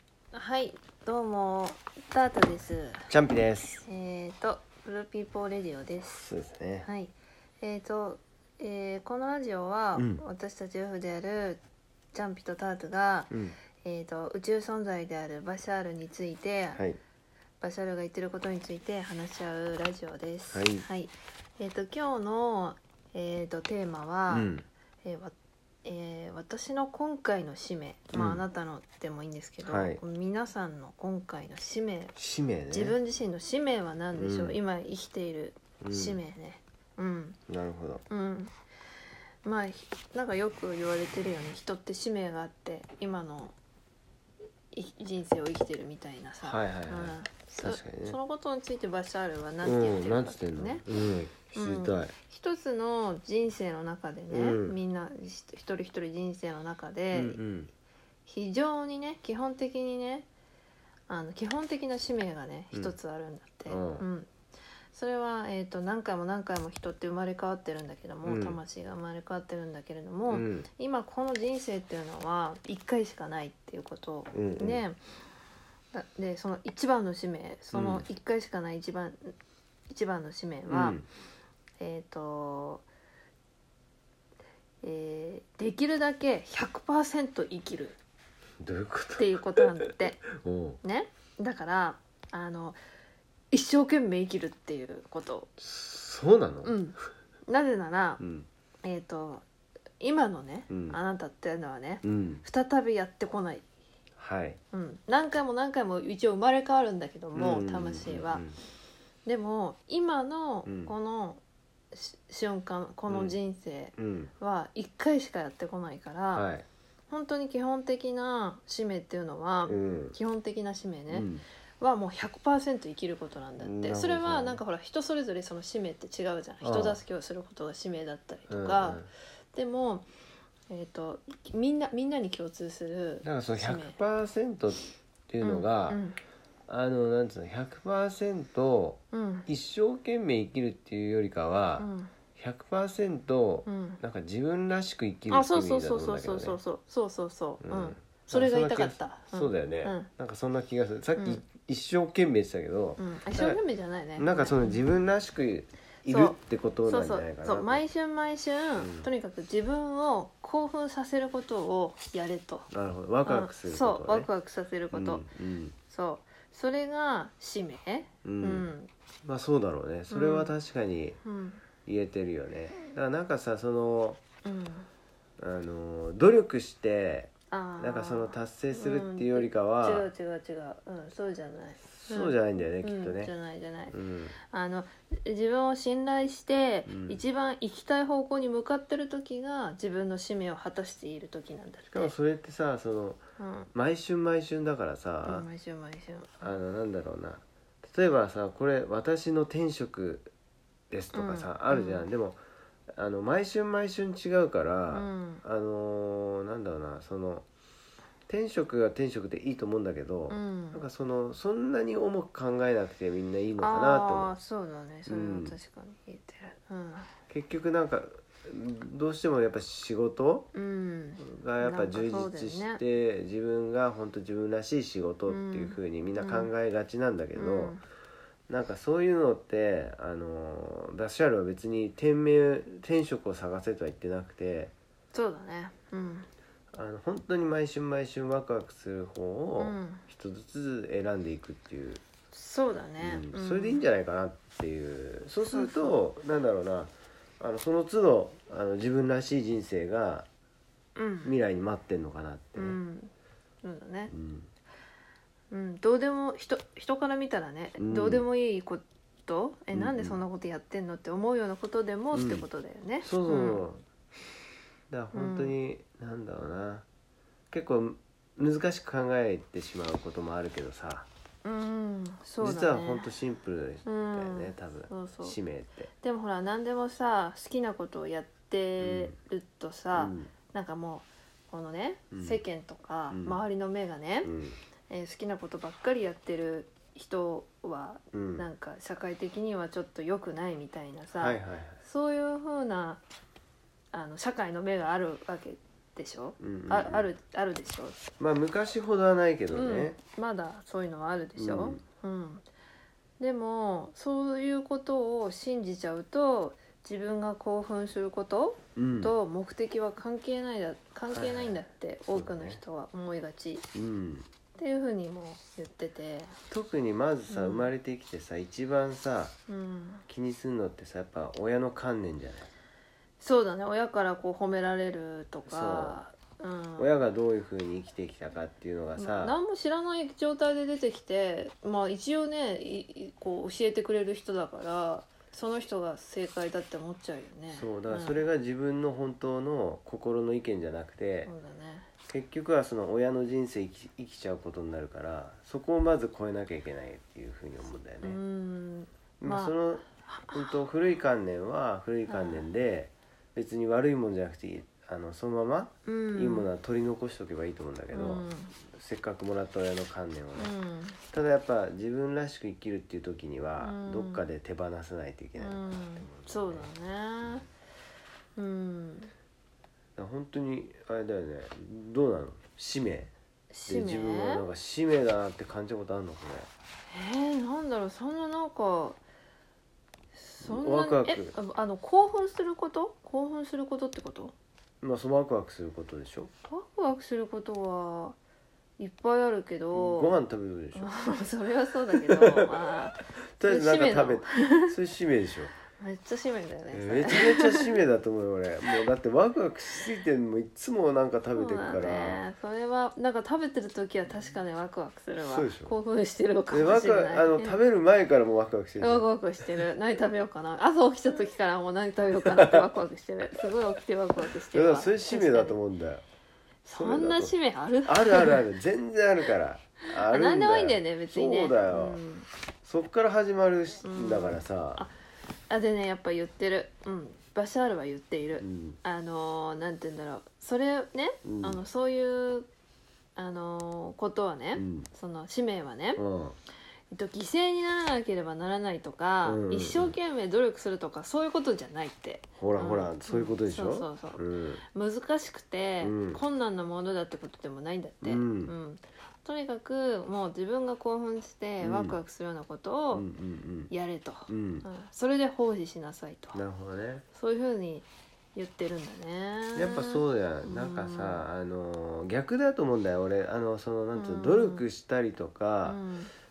はい、どうも、タートです。チャンピです。えっ、と、ブルーピーポーレディオです。そうですね。はい、えっ、と、えーこのラジオは、うん私たち夫婦である。ジャンピとタートが、うん、えっ、と、宇宙存在であるバシャールについて、はい、バシャールが言ってることについて話し合うラジオです。はいえっ、と、今日の、えっ、と、テーマうは、ん、えーわえー私の今回の使命、まあ、うんあなたのでもいいんですけど、はい皆さんの今回の使命、使命ね。自分自身の使命は何でしょう、うん今生きているうん使命ねうんなるほど。うん、まあひなんかよく言われてるよね人って使命があって今のい人生を生きてるみたいなさ、はいはいはいうんそ確かにねそのことについてバシャールは何て言っうてん、るなかんつっってていうんのね。うん、知りたい。一つの人生の中でね、うんみんなひ一人一人人生の中で、うん、非常にね基本的にねあの基本的な使命がねうん一つあるんだって、うんそれは、えー、と何回も何回も人って生まれ変わってるんだけども、うん魂が生まれ変わってるんだけれども、うん、うん、今この人生っていうのは1回しかないっていうことをうん、うんね、だでその一番の使命その1回しかない一番、一番の使命は、うんえっ、と、えーできるだけ100%生きるどういうこっていうことなんだってと。おうねだからあの一生懸命生きるっていうことそうなの。う、んなぜなら、うん、えっ、と今のね、うんあなたっていうのはねうん、再びやってこない、はい。うん、何回も何回も一応生まれ変わるんだけども、ん魂は、。でも今のうんこのし瞬間この人生うん、うんは1回しかやってこないから、はい。本当に基本的な使命っていうのは、うん。基本的な使命ね、うんはもう100%生きることなんだっなてるほどそれはなんかほら人それぞれその使命って違うじゃんああ人助けをすることが使命だったりとか、うんうんでも、えー、とみんなみんなに共通するだからその100%っていうのが、うんあのなんつうの100%うん一生懸命生きるっていうよりかうは、ん100%、うんなんか自分らしく生きるあっていそうう意味そうそだうと思そうそうそうそうそうそうそんだけどねううんうんそれが言いたかったそうだよね、うんなんかそんな気がするさっき、うん一生懸命してたけどう、ん、一生懸命じゃないねなんかその自分らしくいるってことそなうんじそゃないうかなそう毎春毎春、んとにかく自分を興奮させることをやれとなるほどワクワクすること、ねうんそうワクワクさせること、うんそうそれが使命ううんうんんまあそうだろうねそれは確かにうん言えてるよねだからなんかさそのうんあの努力してあーなんかその達成するっていうよりかは、違う違う違ううんそうじゃないそうじゃないないんだよね、きっとじゃねないじゃないうんあの自分を信頼してうん一番行きたい方向に向かってる時が自分の使命を果たしている時なんだっしてかもそれってさその毎春毎春だからうんさ、毎週毎週あのなんだろうな例えばさこれ私の天職ですとかさ、うんあるじゃん、うんでもあの毎春毎春違うから、うんあのーなんだろうなその天職が天職でいいと思うんだけど、うんなんかそのそんなに重く考えなくてみんないいのかなとあ思あうーそうだねそれは確かに言えてる結局なんかどうしてもやっぱ仕事うんがやっぱ充なんかそう実しだよて、自分が本当自分らしい仕事っていう風にみんな考えがちなんだけうど、んうんなんかそういうのってあのダッシュアルは別に転名転職を探せとは言ってなくてそうだねうんあの本当に毎春毎春ワクワクする方うをん一つずつ選んでいくっていう、そうだねうんそれでいいんじゃゃないかなっていうそうするとなんだろうなあのその都度あの自分らしい人生がうん未来に待ってんのかなってうね。んそうだねうんうん、どうでも人人から見たらね、うんどうでもいいことえうんうんなんでそんなことやってんのって思うようなことでもうっんてことだよね。そうそうそう、んだから本当に、なんだろうな結構難しく考えてしまうこともあるけどさ、うんそうだね、実は本当シンプルだよね、うん多分そうそう使命ってでもほら何でもさ好きなことをやってるとさ、うんなんかもうこのね、うん世間とかうん周りの目がね、うんえー好きなことばっかりやってる人はうんなんか社会的にはちょっと良くないみたいなさ、はいはいはいそういうふうなあの社会の目があるわけでしょ、うんうんうんああるあるでしょ、まあ昔ほどはないけどうんね、、まだそういうのはあるでしょ、うんでもそういうことを信じちゃうと自分が興奮することうんと目的は関係ないだ関係ないんだってはい多くの人は思いがち、うんっていうふうにも言ってて、特にまずさ、うん生まれてきてさ一番さうん、気にするのってさやっぱ親の観念じゃない、そうだね親からこう褒められるとかう、ん、親がどういうふうに生きてきたかっていうのまがあさ、何も知らない状態で出てきてまあ一応ねいいこう教えてくれる人だからその人が正解だって思っちゃうよねそうだからんそれが自分の本当の心の意見じゃなくて、そうだね結局はその親の人生生き生きちゃうことになるからそこをまず超えなきゃいけないっていうふうに思うんだようね。んままあ、あその本当古い観念は古い観念で別に悪いもんじゃなくていいあのそのまうんまいいものは取り残しておけばいいと思うんだけど、うんせっかくもらった親の観念をね、ただやっぱ自分らしく生きるっていう時にはうんどっかで手放さないといけうないんのかなって思うんだよねそうだねうんだから本当にあれだよねどうなの使命使命で自分はなんか使命だなって感じたことあるのこれえー、なんだろうそんななんかそんなにワクワクえああの興奮すること興奮することってことまあそのワクワクすることでしょワクワクすることはいっぱいあるけどご飯食べることで しょそれはそうだけど、 まあ、とりあえずなんかそ食れべてそ れ使命でしょめっちゃ使命だよねそれめちゃめちゃ使命だと思うよ俺もうだってワクワクしすぎてんのもいつもなんか食べてくそかうだらねそれはなんか食べてる時は確かにワクワクするわそうでしょ興奮してるのかでもワしれクワなクいあの食べる前からもうワクワクしてるじゃワんクワクしてる何食べようかな朝起きた時からもう何食べようかなってワクワクしてるすごい起きてワクワクしてだるかわらそれ使命だと思うんだよ確かにそんな使命あるあるあるある全然あるからあるんだよ何でもいいんだよね別にねそうだよ、んそっから始まるしうんだからさ、あでねやっぱ言ってるうんバシャールは言っている、うんあのーなんて言うんだろうそれね、うんあのそういうあのーことはね、うんその使命はね、うんえっと、犠牲にならなければならないとか、うん一生懸命努力するとかそういうことじゃないってほらほら、うんそういうことでしそょ、うそうそううん難しくて、うん困難なものだってことでもないんだって、うんんとにかくもう自分が興奮してうんワクワクするようなこうとをんうんやれと、うんうんうんそれで奉仕しなさいとなるほどねそういうふうに言ってるんだねやっぱそうだようんなんかさあの逆だと思うんだよ俺あのそのなんつううんの努力したりとか、うん